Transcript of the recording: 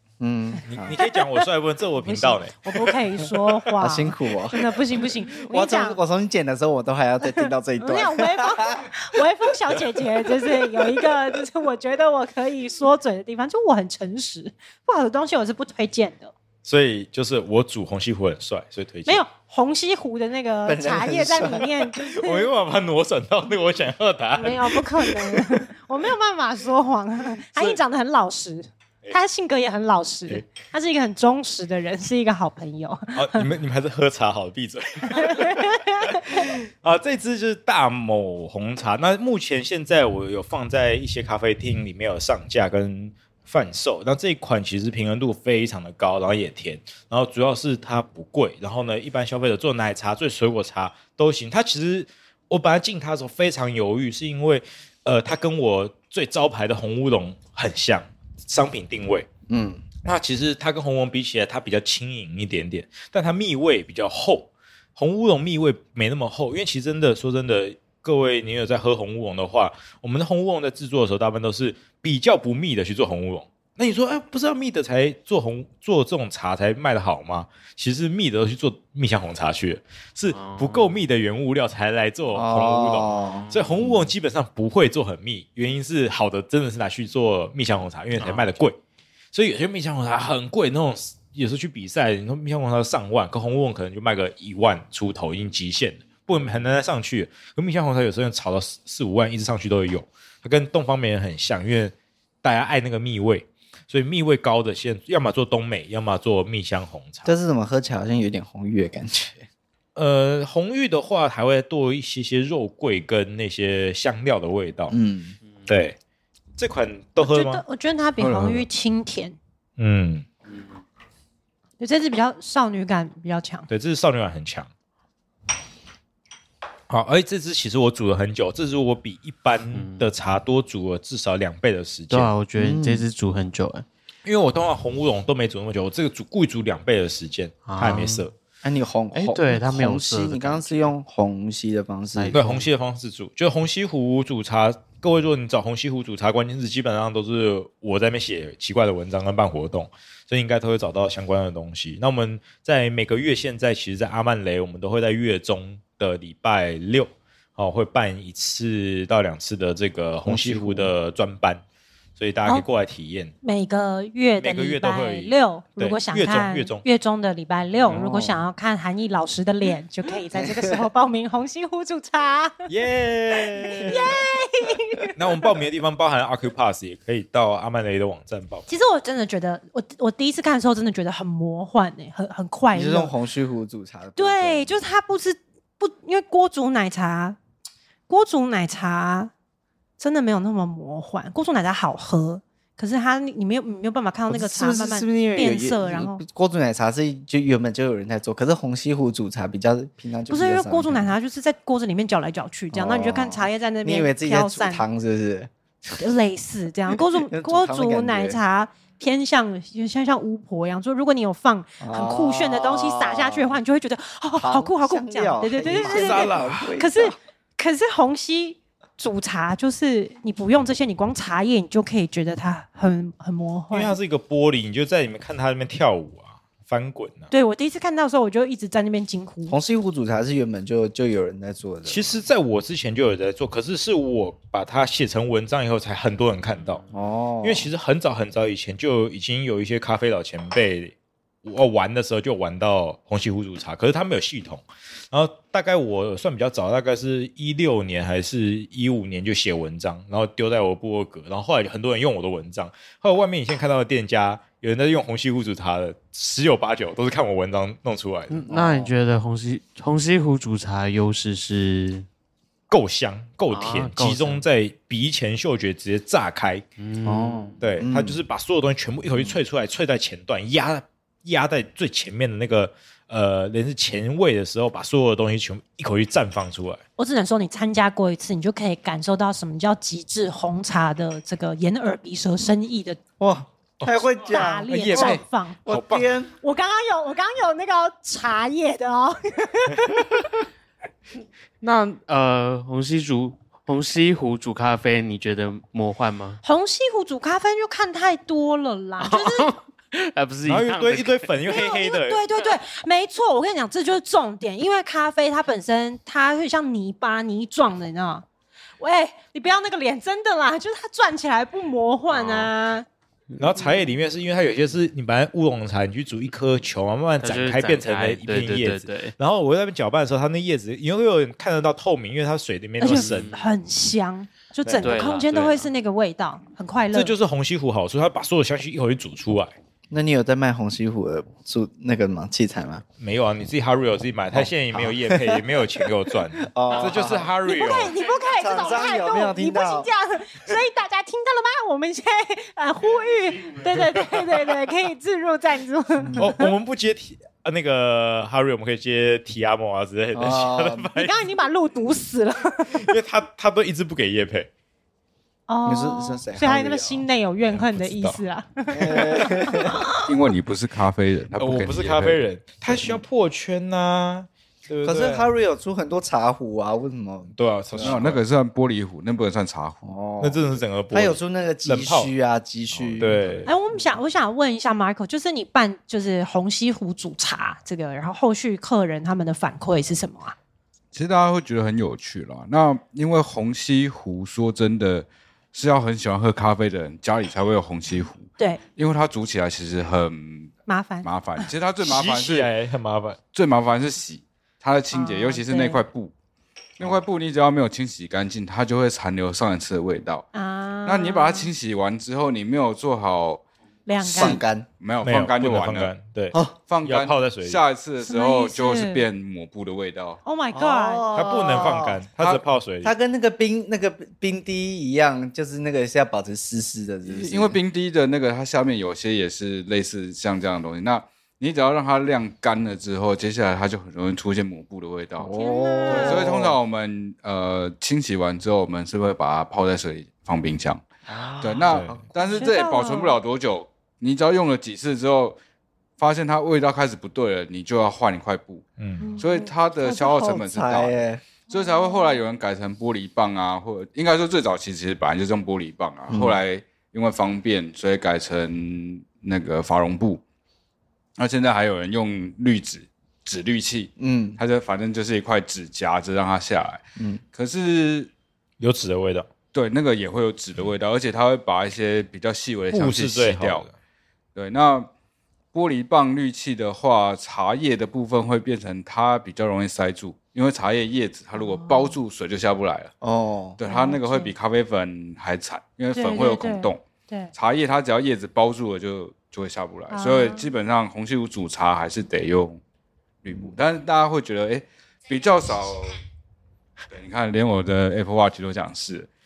嗯，好你可以 讲我帅的部分，这我频道呢。我不可以说好 话，辛苦哦。真的不行不行。我跟我你从讲，我从你剪的时候，我都还要再听到这一我跟你 讲，。微段风 微风小姐姐就是有一个，就是我觉得我可以说嘴的地方，就我很诚实，不好的东西我是不推荐的。所以就是我煮红西湖很帅，所以推荐。没有，红西湖的那个本人茶很叶在帅里面，就是我没办法挪转到那个我想要的答 案。没有，不可 能，我没有办法说谎啊。韩毅长得很老实，他性格也很老实哎，他是一个很忠实的人，是一个好朋友。 好，哦你们你们还是喝茶好，闭嘴。 啊，这支就是大某红茶。那目前现在我有放在一些咖啡厅里面有上架跟贩售。那这一款其实平衡度非常的高，然后也甜，然后主要是它不贵。然后呢，一般消费者做奶茶、做水果茶都行。它其实我本来进它的时候非常犹豫，是因为呃，它跟我最招牌的红乌龙很像，商品定位。嗯，那其实它跟红龙比起来，它比较轻盈一点点，但它蜜味比较厚。红乌龙蜜味没那么厚，因为其实真的说真的，各位你有在喝红乌龙的话，我们的红乌龙在制作的时候，大部分都是比较不密的去做红乌龙。那你说，哎，不是要密的才做红做这种茶才卖的好吗？其实密的都去做蜜香红茶去了，是不够密的原物料才来做红乌龙。哦，所以红乌龙基本上不会做很密，原因是好的真的是拿去做蜜香红茶，因为才卖的贵。所以有些蜜香红茶很贵，那种有时候去比赛，你说蜜香红茶上万，可红乌龙可能就卖个一万出头，已经极限了，不然很难再上去。可蜜香红茶有时候炒到四四五万，一直上去都会有。它跟东方美人很像，因为大家爱那个蜜味，所以蜜味高的现在要么做东美，要么做蜜香红茶。这是怎么喝起来好像有点红玉的感觉？呃，红玉的话还会多一些些肉桂跟那些香料的味道。嗯，对，这款都觉喝得吗？我觉得它比红玉清甜，嗯，对，这支比较少女感比较强。对，这支少女感很强。好，而且这支其实我煮了很久，这支我比一般的茶多煮了至少两倍的时间对，啊，我觉得你嗯这次煮很久哎，因为我通常红乌龙都没煮那么久，我这个煮故意煮两倍的时间，它还没涩。哎，你红，哎红对它没有虹吸，色的你感刚刚是用虹吸的方式，哎对，虹吸的方式煮，就是虹吸壶煮茶。各位，如果你找虹吸壶煮茶关键字，基本上都是我在那边写奇怪的文章跟办活动，所以应该都会找到相关的东西。那我们在每个月现在，其实，在阿曼雷，我们都会在月中的礼拜六，哦，会办一次到两次的这个虹吸壶的专班，所以大家可以过来体验。每个月的每个礼月都会拜有六，对如果想月中看月中哦的礼拜六，如果想要看韩毅老师的脸，就可以在这个时候报名红西湖煮茶。耶耶！那我们报名的地方包含 Acupass，也可以到阿曼雷的网站报名。其实我真的觉得，我我第一次看的时候真的觉得很魔幻诶、很很快你是用乐。红须胡煮茶的部分？对，就是它不是不，因为锅煮奶茶，锅煮奶茶真的没有那么魔幻，锅煮奶茶好喝。可是它，你没有你没有办法看到那个茶哦慢是不是慢是不是因为有变色，有然后锅煮奶茶是就原本就有人在做，可是红西湖煮茶比较平常就不是因为比较少锅煮奶人看茶就是在锅子里面搅来搅去这样，那你就看茶叶在那哦你以为边自己在飘煮散，汤是不是？类似这样。锅 煮那煮锅汤的感煮觉奶茶偏向像像巫婆一样，就如果你有放很酷炫的东西撒下去的话，你就会觉得哦，好酷好酷香，这样。料对对对对对黑对麻对。辣味道可是可是红溪煮茶就是你不用这些，你光茶叶你就可以觉得它很很魔因为它幻。是一个玻璃，你就在里面看它那边跳舞啊。翻滚啊。对我第一次看到的时候，我就一直在那边惊呼。红西湖煮茶是原本就就有人在做的，其实，在我之前就有在做，可是是我把它写成文章以后，才很多人看到。哦，因为其实很早很早以前就已经有一些咖啡老前辈，我玩的时候就玩到红西湖煮茶，可是他们有系统。然后大概我算比较早，大概是一六年还是一五年就写文章，然后丢在我的部落格，然后后来很多人用我的文章，后来外面你现在看到的店家有人在用红西湖煮茶的，十有八九都是看我文章弄出来的，嗯那你觉得红西红西湖煮茶的优势是？够香够甜，啊够集中香在鼻前嗅觉直接炸开。哦，对，它就是把所有东西全部一口气萃出来，萃在前段，压压在最前面的那个呃，连是前位的时候，把所有的东西全部一口气绽放出来。我只能说，你参加过一次，你就可以感受到什么叫极致红茶的这个眼耳鼻舌身意的哇，太会炸讲，裂叶绽配放。我好棒天，我刚刚有，我刚刚有那个茶叶的哦，那呃，红西煮红西湖煮咖啡，你觉得魔幻吗？ 红西湖煮咖啡就看太多了啦，就是还呃不是一然后一样堆一的堆粉又黑黑的，哦对对对，没错，我跟你讲，这就是重点，因为咖啡它本身它会像泥巴泥状的，你知道吗？喂，你不要那个脸，真的啦，就是它转起来不魔幻啊。然后茶叶里面是因为它有些是你把乌龙茶，你去煮一颗球嘛，慢慢它展就是开变成展了开一片叶子。对对 对对然后我在那边搅拌的时候，它那叶子因为有看得到透明，因为它水里面而都且是深。很香，就整个对啦空间都会是那个味道，很快乐。这就是红西湖好处，它把所有香气一口气煮出来。那你有在卖红西湖的煮那个吗器材吗？没有啊，你自己 Hario 自己买，它现在也没有叶配，也没有钱给我赚，哦这就是你不可以， Hario。你不可以这种厂商态有没有度，你听不行到这样。所以大家听到了吗？我们现在呃呼吁，对对对对对，可以置入赞助。哦，我们不接提啊，那个 Hario 我们可以接提阿莫啊之类的，哦，你刚刚已经把路堵死了。 因为他他都一直不给叶配。哦你是是谁所以他那哈利个哦心内有怨恨的意思啊。因为你不是咖啡人，他呃不我跟不是你咖配啡，人，他需要破圈呐、对不可对是 Harry 有出很多茶壶啊，为什么？对啊，没有那个算玻璃壶，那不能算茶壶。哦那真的是整个玻璃他有出那个急需啊，急需，哦对哎，我们想，我想问一下 Marco，就是你办就是红西湖煮茶这个，然后后续客人他们的反馈是什么啊？其实大家会觉得很有趣啦。那因为红西湖，说真的是要很喜欢喝咖啡的人，家里才会有红西湖，对，因为它煮起来其实很麻烦。麻烦。其实它最麻烦洗起是来很麻烦，最麻烦是洗它的清洁，哦尤其是那块布，那块布你只要没有清洗干净，它就会残留上一次的味道。啊，那你把它清洗完之后，你没有做好，晾上干，干没有没有放干就不能完放了，干，对，哦放要干泡在水里下一次的时候什么就意思是变抹布的味道。 Oh my God！哦它不能放干，它只泡水里它。跟那个冰那个冰滴一样，就是那个是要保持湿湿的，是不是？因为冰滴的那个，它下面有些也是类似像这样的东西。那你只要让它晾干了之后，接下来它就很容易出现抹布的味道。哦哪对所以通常我们呃清洗完之后，我们是会把它泡在水里放冰箱。啊对，对那但是这也学到了保存不了多久。你只要用了几次之后，发现它味道开始不对了，你就要换一块布。嗯，所以它的消耗成本是大好的才。耶，所以才会后来有人改成玻璃棒啊，或者应该说最早其实本来就是用玻璃棒啊，后来因为方便，所以改成那个法绒布。那现在还有人用滤纸纸滤器，嗯，它就反正就是一块纸夹着让它下来。嗯嗯，可是有纸的味道，对那个也会有纸的味道，而且它会把一些比较细微的香不气是洗最掉好的。。对，那玻璃棒滤器的话，茶叶的部分会变成它比较容易塞住，因为茶叶叶子它如果包住水就下不来了。哦，哦对，了它那个会解比咖啡粉还惨，因为对粉对会有对孔洞。对，茶叶它只要叶子包住了就就会下不来，啊所以基本上红西湖煮茶还是得用绿布。但是大家会觉得，哎、比较少。对，你看，连我的 Apple Watch 都想试。